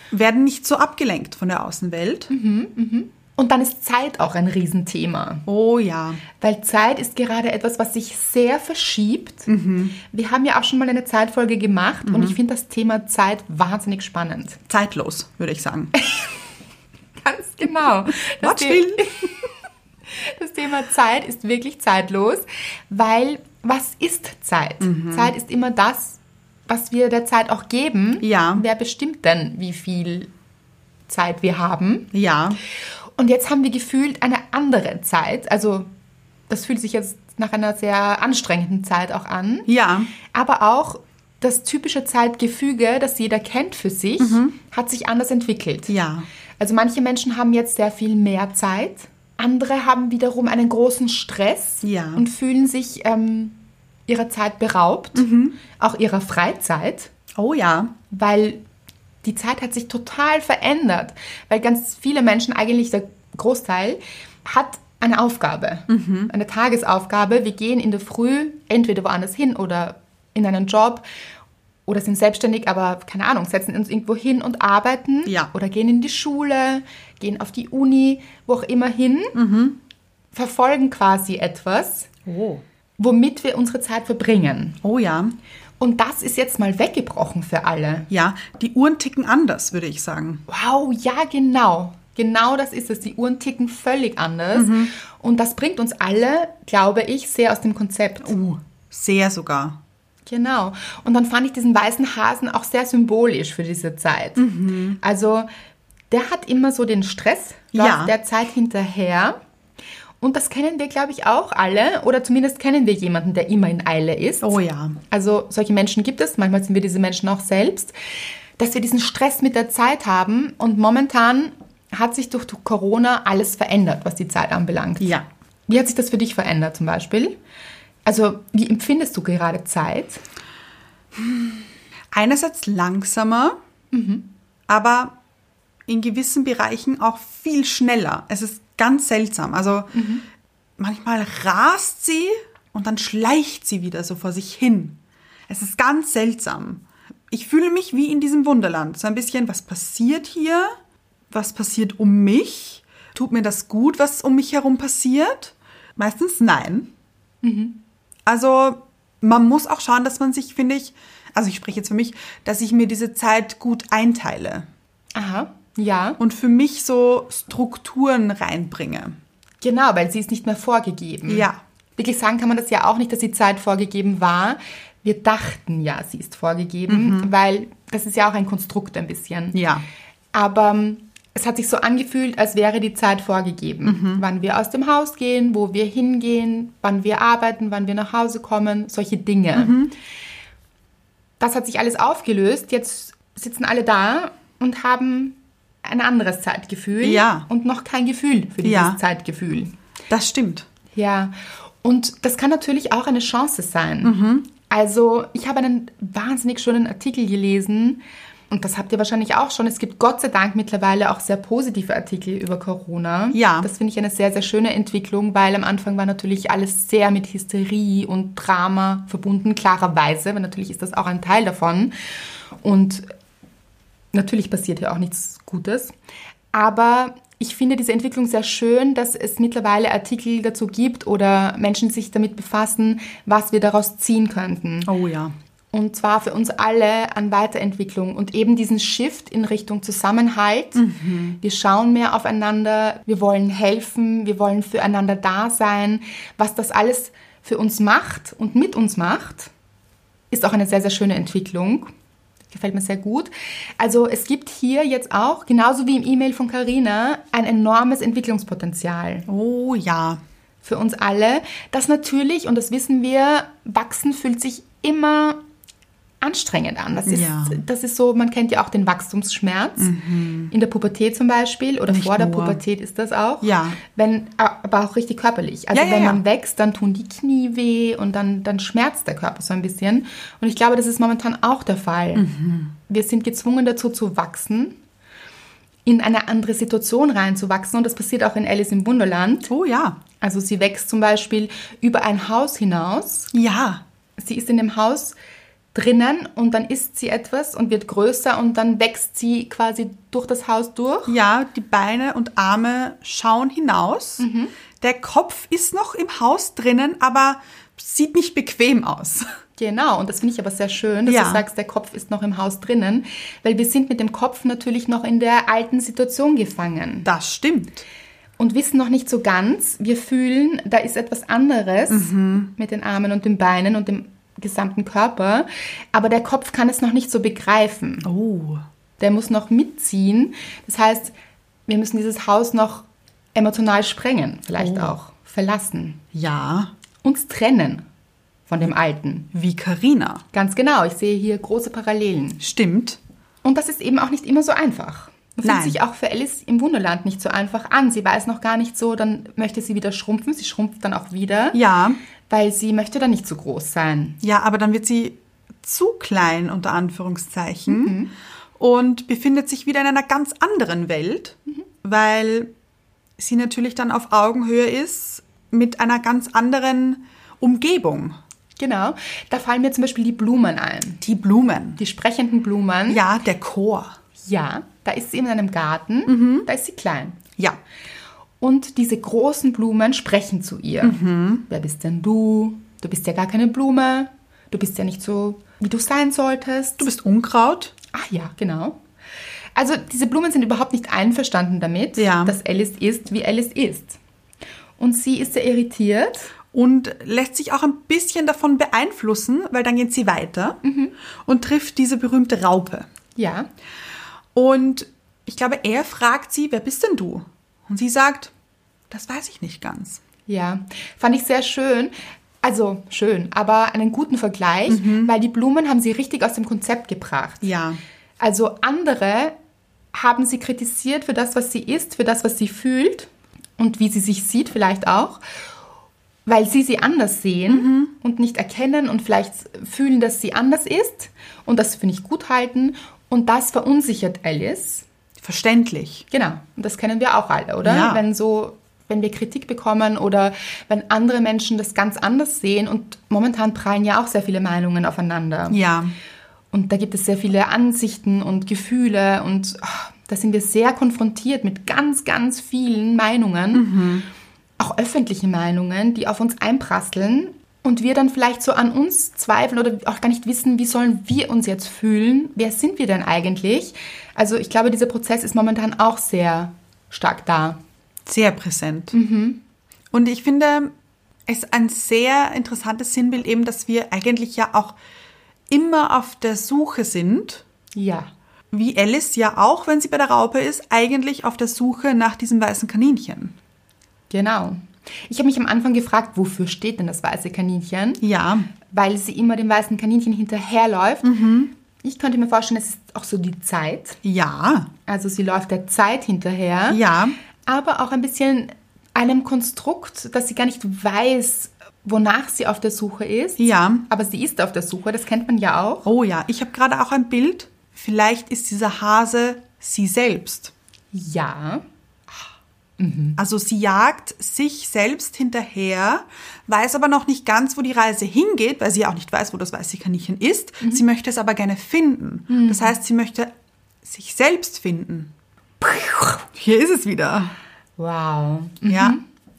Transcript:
werden nicht so abgelenkt von der Außenwelt. Und dann ist Zeit auch ein Riesenthema, Oh ja, weil Zeit ist gerade etwas, was sich sehr verschiebt. Wir haben ja auch schon mal eine Zeitfolge gemacht und ich finde das Thema Zeit wahnsinnig spannend. zeitlos, würde ich sagen. Ganz genau. Das, Watch Phil. das Thema Zeit ist wirklich zeitlos, weil was ist Zeit? Mhm. Zeit ist immer das, was wir der Zeit auch geben. Ja. Wer bestimmt denn, wie viel Zeit wir haben? Ja, Und jetzt haben wir gefühlt eine andere Zeit. Also das fühlt sich jetzt nach einer sehr anstrengenden Zeit auch an. ja, Aber auch das typische Zeitgefüge, das jeder kennt für sich, hat sich anders entwickelt. Mhm. ja, Also manche Menschen haben jetzt sehr viel mehr Zeit, andere haben wiederum einen großen Stress Ja. und fühlen sich ähm, ihrer Zeit beraubt, auch ihrer Freizeit, oh ja, weil die Zeit hat sich total verändert, weil ganz viele Menschen, eigentlich der Großteil, hat eine Aufgabe, eine Tagesaufgabe. Wir gehen in der Früh entweder woanders hin oder in einen Job oder sind selbstständig, aber keine Ahnung, setzen uns irgendwo hin und arbeiten Ja. oder gehen in die Schule, gehen auf die Uni, wo auch immer hin, verfolgen quasi etwas, womit wir unsere Zeit verbringen. oh ja, Und das ist jetzt mal weggebrochen für alle. ja. Die Uhren ticken anders, würde ich sagen. Wow, ja, genau. Genau das ist es. Die Uhren ticken völlig anders. Mhm. Und das bringt uns alle, glaube ich, sehr aus dem Konzept. Uh, sehr sogar. Genau. Und dann fand ich diesen weißen Hasen auch sehr symbolisch für diese Zeit. Mhm. Also, der hat immer so den Stress, läuft Ja. der Zeit hinterher. Und das kennen wir, glaube ich, auch alle. Oder zumindest kennen wir jemanden, der immer in Eile ist. Oh ja. Also solche Menschen gibt es, manchmal sind wir diese Menschen auch selbst, dass wir diesen Stress mit der Zeit haben und momentan hat sich durch Corona alles verändert, was die Zeit anbelangt. Ja. Wie hat sich das für dich verändert zum Beispiel? Also wie empfindest du gerade Zeit? einerseits langsamer, aber in gewissen Bereichen auch viel schneller. Es ist ganz seltsam. Also manchmal rast sie und dann schleicht sie wieder so vor sich hin. Es ist ganz seltsam. Ich fühle mich wie in diesem Wunderland. So ein bisschen, was passiert hier? Was passiert um mich? Tut mir das gut, was um mich herum passiert? Meistens nein. Also man muss auch schauen, dass man sich, finde ich, also ich spreche jetzt für mich, dass ich mir diese Zeit gut einteile Aha, ja. und für mich so Strukturen reinbringe. Genau, weil sie ist nicht mehr vorgegeben. Ja. Wirklich sagen kann man das ja auch nicht, dass die Zeit vorgegeben war. Wir dachten ja, sie ist vorgegeben, weil das ist ja auch ein Konstrukt ein bisschen. Mhm. Ja. Aber ähm, es hat sich so angefühlt, als wäre die Zeit Mhm. vorgegeben. Wann wir aus dem Haus gehen, wo wir hingehen, wann wir arbeiten, wann wir nach Hause kommen, solche Dinge. Mhm. Das hat sich alles aufgelöst. Jetzt sitzen alle da und haben ein anderes Zeitgefühl Ja. und noch kein Gefühl für dieses Ja. Zeitgefühl. Das stimmt. Ja, und das kann natürlich auch eine Chance sein. Also, ich habe einen wahnsinnig schönen Artikel gelesen und das habt ihr wahrscheinlich auch schon. Es gibt Gott sei Dank mittlerweile auch sehr positive Artikel über Corona. Ja. Das finde ich eine sehr, sehr schöne Entwicklung, weil am Anfang war natürlich alles sehr mit Hysterie und Drama verbunden, klarerweise, weil natürlich ist das auch ein Teil davon. Und natürlich passiert ja auch nichts Gutes. Aber ich finde diese Entwicklung sehr schön, dass es mittlerweile Artikel dazu gibt oder Menschen sich damit befassen, was wir daraus ziehen könnten. Oh ja. Und zwar für uns alle an Weiterentwicklung und eben diesen Shift in Richtung Zusammenhalt. Wir schauen mehr aufeinander, wir wollen helfen, wir wollen füreinander da sein. Was das alles für uns macht und mit uns macht, ist auch eine sehr, sehr schöne Entwicklung. Gefällt mir sehr gut. Also es gibt hier jetzt auch, genauso wie im E-Mail von Carina, ein enormes Entwicklungspotenzial Oh ja. für uns alle, dass natürlich, und das wissen wir, wachsen fühlt sich immer anstrengend an. Das ist, Ja. das ist so, man kennt ja auch den Wachstumsschmerz in der Pubertät zum Beispiel oder Mhm. Nicht vor der nur. Pubertät ist das auch. Ja. Wenn, aber auch richtig körperlich. Also Ja, ja, wenn ja. man wächst, dann tun die Knie weh und dann, dann schmerzt der Körper so ein bisschen. Und ich glaube, das ist momentan auch der Fall. Mhm. Wir sind gezwungen dazu zu wachsen, in eine andere Situation reinzuwachsen. Und das passiert auch in Alice im Wunderland. Oh ja. Also sie wächst zum Beispiel über ein Haus hinaus. Ja. Sie ist in dem Haus drinnen und dann isst sie etwas und wird größer und dann wächst sie quasi durch das Haus durch. Ja, die Beine und Arme schauen hinaus. Der Kopf ist noch im Haus drinnen, aber sieht nicht bequem aus. Genau, und das finde ich aber sehr schön, dass Ja. du sagst, der Kopf ist noch im Haus drinnen, weil wir sind mit dem Kopf natürlich noch in der alten Situation gefangen Das stimmt. und wissen noch nicht so ganz. Wir fühlen, da ist etwas anderes mit den Armen und den Beinen und dem gesamten Körper, aber der Kopf kann es noch nicht so begreifen. Oh. der muss noch mitziehen. Das heißt, wir müssen dieses Haus noch emotional sprengen, vielleicht Oh. auch verlassen, Ja, uns trennen von dem Alten. wie Karina. Ganz genau, ich sehe hier große Parallelen. Stimmt. Und das ist eben auch nicht immer so einfach. Das Nein. fühlt sich auch für Alice im Wunderland nicht so einfach an. Sie weiß noch gar nicht so, dann möchte sie wieder schrumpfen. Sie schrumpft dann auch wieder, Ja. weil sie möchte dann nicht so groß sein. Ja, aber dann wird sie zu klein unter Anführungszeichen und befindet sich wieder in einer ganz anderen Welt, weil sie natürlich dann auf Augenhöhe ist mit einer ganz anderen Umgebung. Genau, da fallen mir zum Beispiel die Blumen ein. Die Blumen. Die sprechenden Blumen. Ja, der Chor. Ja, da ist sie in einem Garten, Mhm. da ist sie klein. Ja. Und diese großen Blumen sprechen zu ihr. Mhm. Wer bist denn du? Du bist ja gar keine Blume. Du bist ja nicht so, wie du sein solltest. Du bist Unkraut. Ah ja, genau. Also diese Blumen sind überhaupt nicht einverstanden damit, Ja. dass Alice ist, wie Alice ist. Und sie ist sehr irritiert. und lässt sich auch ein bisschen davon beeinflussen, weil dann geht sie weiter und trifft diese berühmte Raupe. Ja, Und ich glaube, er fragt sie, wer bist denn du? Und sie sagt, das weiß ich nicht ganz. Ja, fand ich sehr schön. Also schön, aber einen guten Vergleich, weil die Blumen haben sie richtig aus dem Konzept gebracht. Mhm. Ja. Also andere haben sie kritisiert für das, was sie ist, für das, was sie fühlt und wie sie sich sieht vielleicht auch, weil sie sie anders sehen Mhm. und nicht erkennen und vielleicht fühlen, dass sie anders ist und das für nicht gut halten und das verunsichert Alice. Verständlich. Genau, und das kennen wir auch alle, oder? Ja. Wenn so wenn wir Kritik bekommen oder wenn andere Menschen das ganz anders sehen. Und momentan prallen ja auch sehr viele Meinungen aufeinander. Ja. Und da gibt es sehr viele Ansichten und Gefühle und ah, da sind wir sehr konfrontiert mit ganz, ganz vielen Meinungen, auch öffentliche Meinungen, die auf uns einprasseln und wir dann vielleicht so an uns zweifeln oder auch gar nicht wissen, wie sollen wir uns jetzt fühlen, wer sind wir denn eigentlich? Also ich glaube, dieser Prozess ist momentan auch sehr stark da. Sehr präsent. Und ich finde es ein sehr interessantes Sinnbild eben, dass wir eigentlich ja auch immer auf der Suche sind, Ja. wie Alice ja auch, wenn sie bei der Raupe ist, eigentlich auf der Suche nach diesem weißen Kaninchen. Genau. Ich habe mich am Anfang gefragt, wofür steht denn das weiße Kaninchen? Ja. Weil sie immer dem weißen Kaninchen hinterherläuft. Mhm. Ich könnte mir vorstellen, es ist auch so die Zeit. Ja. Also sie läuft der Zeit hinterher. Ja. Aber auch ein bisschen einem Konstrukt, dass sie gar nicht weiß, wonach sie auf der Suche ist. Ja. Aber sie ist auf der Suche, das kennt man ja auch. Oh ja, ich habe gerade auch ein Bild. Vielleicht ist dieser Hase sie selbst. Ja. Also sie jagt sich selbst hinterher, weiß aber noch nicht ganz, wo die Reise hingeht, weil sie ja auch nicht weiß, wo das weiße Kaninchen ist. Sie möchte es aber gerne finden. Das heißt, sie möchte sich selbst finden. Hier ist es wieder. Wow. Mhm. Ja.